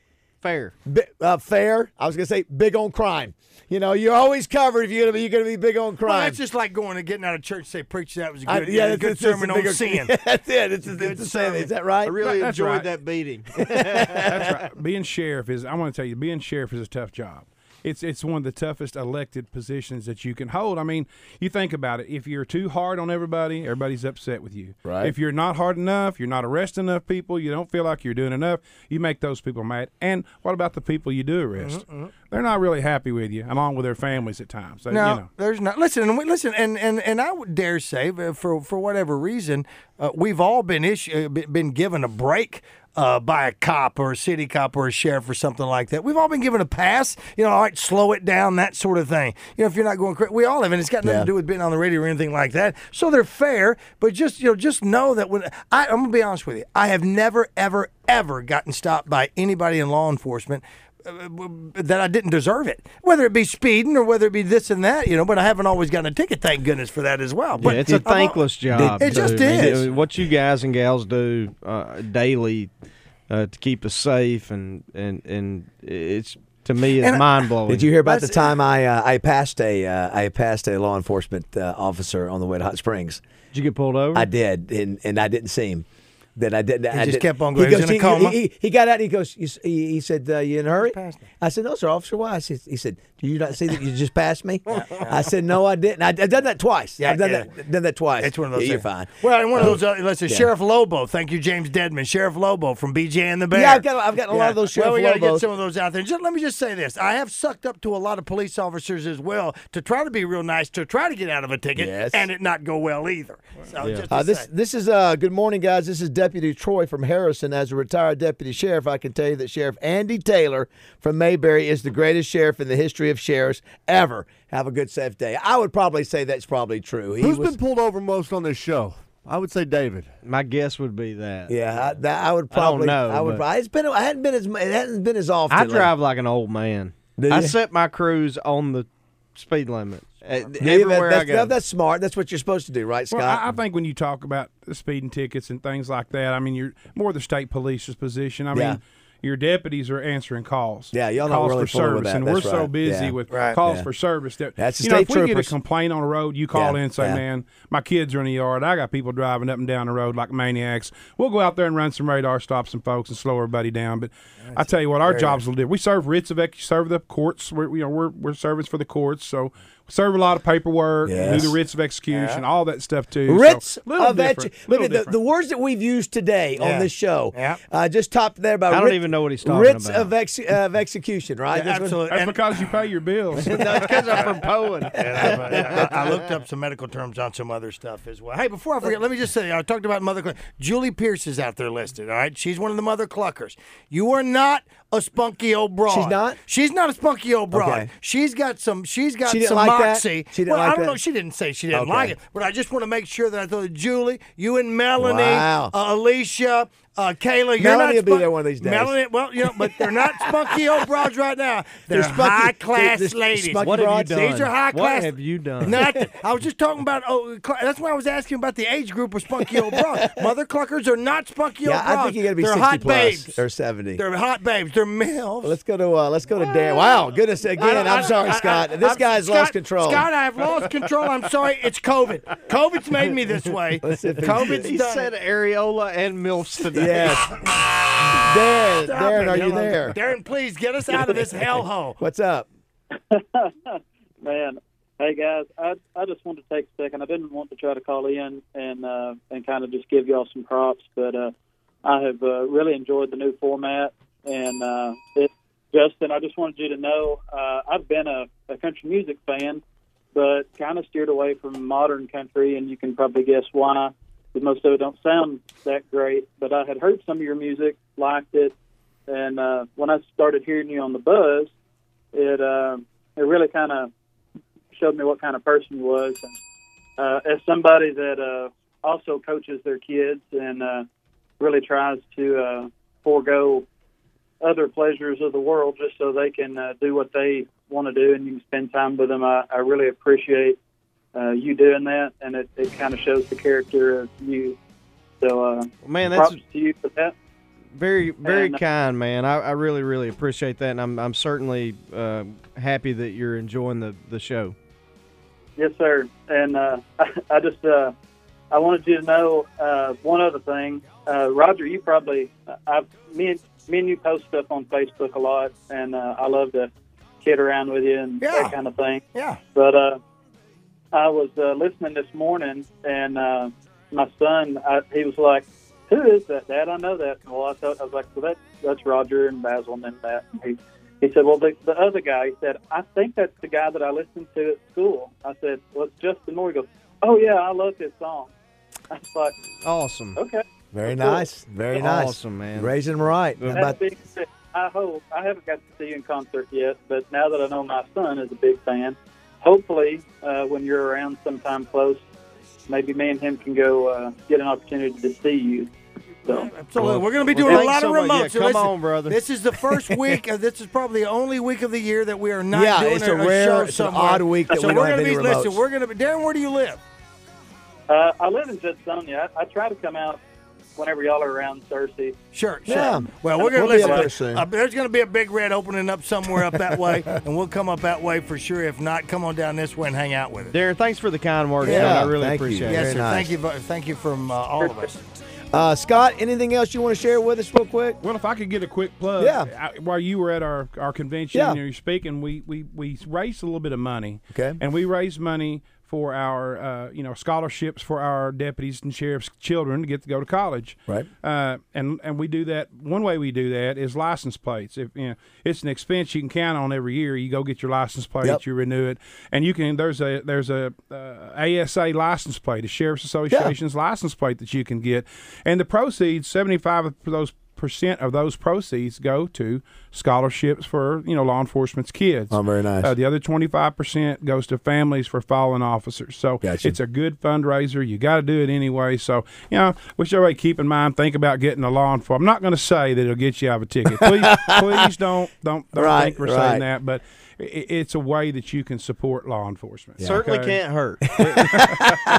Fair. bi- uh, fair. I was going to say big on crime. You know, you're always covered if you're going to be, you're going to be big on crime. Well, that's just like going and getting out of church and say, preach, that was a good, I- yeah, that's- good it's- it's sermon a on bigger- sin. that's it. It's, it's, it's the same. Is that right? I really that's enjoyed right. that beating. That's right. Being sheriff is. I want to tell you, being sheriff is a tough job. It's it's one of the toughest elected positions that you can hold. I mean, you think about it. If you're too hard on everybody, everybody's upset with you. Right. If you're not hard enough, you're not arresting enough people. You don't feel like you're doing enough. You make those people mad. And what about the people you do arrest? Mm-hmm, They're not really happy with you, along with their families at times. They- you no, know. there's not. Listen, and we, listen, and, and and I would dare say, uh, for for whatever reason, uh, we've all been issue, uh, be- been given a break. Uh, by a cop or a city cop or a sheriff or something like that. We've all been given a pass, you know, all right, slow it down, that sort of thing. You know, if you're not going crazy, we all have, and it's got nothing to do with being on the radio or anything like that. So they're fair, but just, you know, just know that when I, I'm going to be honest with you, I have never, ever, ever gotten stopped by anybody in law enforcement that I didn't deserve it, whether it be speeding or whether it be this and that, you know. But I haven't always gotten a ticket, thank goodness for that as well. But Yeah, it's a I've al- thankless job. It too. just I mean, is. it- What you guys and gals do uh, daily uh, to keep us safe, and and and it's to me it's And I- mind blowing. Did you hear about the That's- time I uh, I passed a uh, I passed a law enforcement uh, officer on the way to Hot Springs? Did you get pulled over? I did, and and I didn't see him. Then I didn't. I Mm-hmm. just didn't- kept on going. He was in a he, coma. He, he got out. and He goes. He, he he said, uh, "You in a hurry?" passed me. I said, "No, sir, officer. Why?" I said, he said, "Do you not see that you just passed me?" I said, "No, I didn't." I, have done that twice. Yeah, I've done yeah. that. Done that twice. It's one of those. Yeah, you're things. fine. Oh, Well, and one of those. Uh, let's say yeah. Sheriff Lobo. Thank you, James Deadman. Sheriff Lobo from BJ and the Bear. Yeah, I've got- I've got a lot of those Well, we Sheriff gotta get Lobos. some of those out there. Just, let me just say this: I have sucked up to a lot of police officers as well to try to be real nice, to try to get out of a ticket, Yes. and it not go well either. So just to Uh, this say. this is uh good morning guys. This is Deputy Troy from Harrison. As a retired deputy sheriff, I can tell you that Sheriff Andy Taylor from Mayberry is the greatest sheriff in the history of sheriffs ever. Have a good safe day. I would probably say that's probably true. He Who's was, been pulled over most on this show? I would say David. My guess would be that. yeah, I, that, I would I probably. don't know, would. but- It's been. I hadn't been as. It hasn't been as often. I lately. drive like an old man. Do I you? set my cruise on the speed limit uh, Yeah, everywhere that's, I go. that's smart. That's what you're supposed to do, right, Scott? Well, I, I think when you talk about the speeding tickets and things like that, I mean, you're more the state police's position. I Yeah. mean, your deputies are answering calls. Yeah, y'all not calls really for fooling with service, that. and That's we're so right. busy Yeah. with Right. calls Yeah. for service that That's the you know, state if we get a troopers. complaint on the road, you call Yeah, in and say, yeah. "Man, my kids are in the yard. I got people driving up and down the road like maniacs. We'll go out there and run some radar, stop some folks, and slow everybody down." But I tell you what, our jobs will do. We serve writs of ex- serve the courts. We're you know we're we're servants for the courts, so. we Serve a lot of paperwork, Yes. do the writs of execution, all that stuff too. So, Ritz little of different, edu- Look little at the, different. the words that we've used today on Yeah. this show. Yeah. Uh, just top there by I don't Ritz- even know what he's talking Ritz about. of, ex- of execution, right? That's what- Absolutely. That's And- because you pay your bills. because I'm from Poen. And I, I- I looked up some medical terms on some other stuff as well. Hey, before I forget, let me just say I talked about Mother Cluck. Julie Pierce is out there listed, all right? She's one of the Mother Cluckers. You are not a spunky old broad. She's not? She's not a spunky old broad. Okay. She's got some she's got She didn't some like that? moxie. She didn't well, like I don't that? know. She didn't say she didn't Okay. like it, but I just want to make sure that I thought Julie, you and Melanie, Wow. uh, Alicia, uh, Kayla, you're Melanie will not be spunk- there one of these days. Melanie, well, you know, but they're not spunky old broads right now. They're They're, spunky- high class they're- they're ladies. spunky What have you Broads. done? These are high class. What have you done? Nothing. I was just talking about. Oh, cl- that's why I was asking about the age group of spunky old bras. Mother cluckers are not spunky old yeah, bras. I think you got to be They're 60 hot plus babes. or 70. They're hot babes. They're males. Let's go to uh, let's go to Dan. Wow, goodness again. I'm sorry, Scott. this guy's lost control. Scott, I have lost control. I'm sorry. It's COVID. COVID's made me this way. Let's see if he- COVID's He done. said it. areola and milfs today. Yes. Darren, Stop Darren, it, are you Dylan. there? Darren, please get us out of this hellhole. What's up? Man, hey guys, I I just wanted to take a second. I didn't want to try to call in and uh, and kind of just give y'all some props, but uh, I have uh, really enjoyed the new format. And uh, it, Justin, I just wanted you to know uh, I've been a, a country music fan, but kind of steered away from modern country, and you can probably guess why. 'cause Most of it don't sound that great, but I had heard some of your music, liked it, and uh, when I started hearing you on the buzz, it uh, it really kind of showed me what kind of person he was. And, uh, as somebody that uh, also coaches their kids and uh, really tries to uh, forego other pleasures of the world just so they can uh, do what they want to do and you can spend time with them, I, I really appreciate uh, you doing that. And it, it kind of shows the character of you. So, uh, Man, that's props to you for that. very very And- kind man I, I really really appreciate that and i'm, I'm certainly uh, happy that you're enjoying the, the show Yes, sir. And uh, I, I just uh, I wanted you to know uh, one other thing, uh, Roger. You probably uh, I've me and me and you post stuff on Facebook a lot, and uh, I love to kid around with you and Yeah. that kind of thing. Yeah. But uh, I was uh, listening this morning, and uh, my son I, he was like, "Who is that, Dad? I know that." Well, I thought I was like, "Well, that that's Roger and Basil and then that." And he, he said, "Well, the, the other guy." He said, "I think that's the guy that I listened to at school." I said, "Well, it's Justin Moore." He goes, "Oh yeah, I love his song." I was like, awesome "Okay." Very Cool. nice. Very nice. Awesome, man. Raising 'em right. How That about- being said, I hope I haven't got to see you in concert yet, but now that I know my son is a big fan, hopefully uh, when you're around sometime close, maybe me and him can go uh, get an opportunity to see you. So Absolutely. We're going to be well, doing a thanks lot so of much. remotes. Yeah, so come listen, on, brother. This is the first week. uh, this is probably the only week of the year that we are not Yeah, doing it's a, a rare- show it's an somewhere. odd week that so we are don't have gonna any be remotes. listen. We're going to be Darren. Where do you live? uh, I live in Judsonia. I, I try to come out whenever y'all are around Cersei. Sure, sure. Yeah. Well, we're gonna We'll be up there listen. soon. uh, there's gonna be a big red opening up somewhere up that way, and we'll come up that way for sure. If not, come on down this way and hang out with us. darren thanks for the kind words Yeah, man. i really thank you. appreciate Yes. it Very sir. nice. Thank you, bu- thank you from uh, all of us. Uh, Scott, anything else you want to share with us, real quick? Well, if I could get a quick plug, Yeah. I, while you were at our, our convention Yeah. and you're speaking, we, we, we raised a little bit of money. Okay. And we raised money for our, uh, you know, scholarships for our deputies and sheriff's children to get to go to college. Right. Uh, and and we do that. One way we do that is license plates. If you know, it's an expense you can count on every year. You go get your license plate, Yep. you renew it, and you can. There's a there's a uh, ASA license plate, a sheriff's association's license plate that you can get, and the proceeds seventy five of those percent of those proceeds go to scholarships for you know law enforcement's kids. Oh, very nice. Uh, the other twenty five percent goes to families for fallen officers. So Gotcha. it's a good fundraiser. You got to do it anyway. So you know, which everybody keep in mind, think about getting a law enforcement. I'm not going to say that it'll get you out of a ticket. Please, please don't don't, don't Right, think we're right. saying that, but. i- i- It's a way that you can support law enforcement. Certainly okay? can't hurt.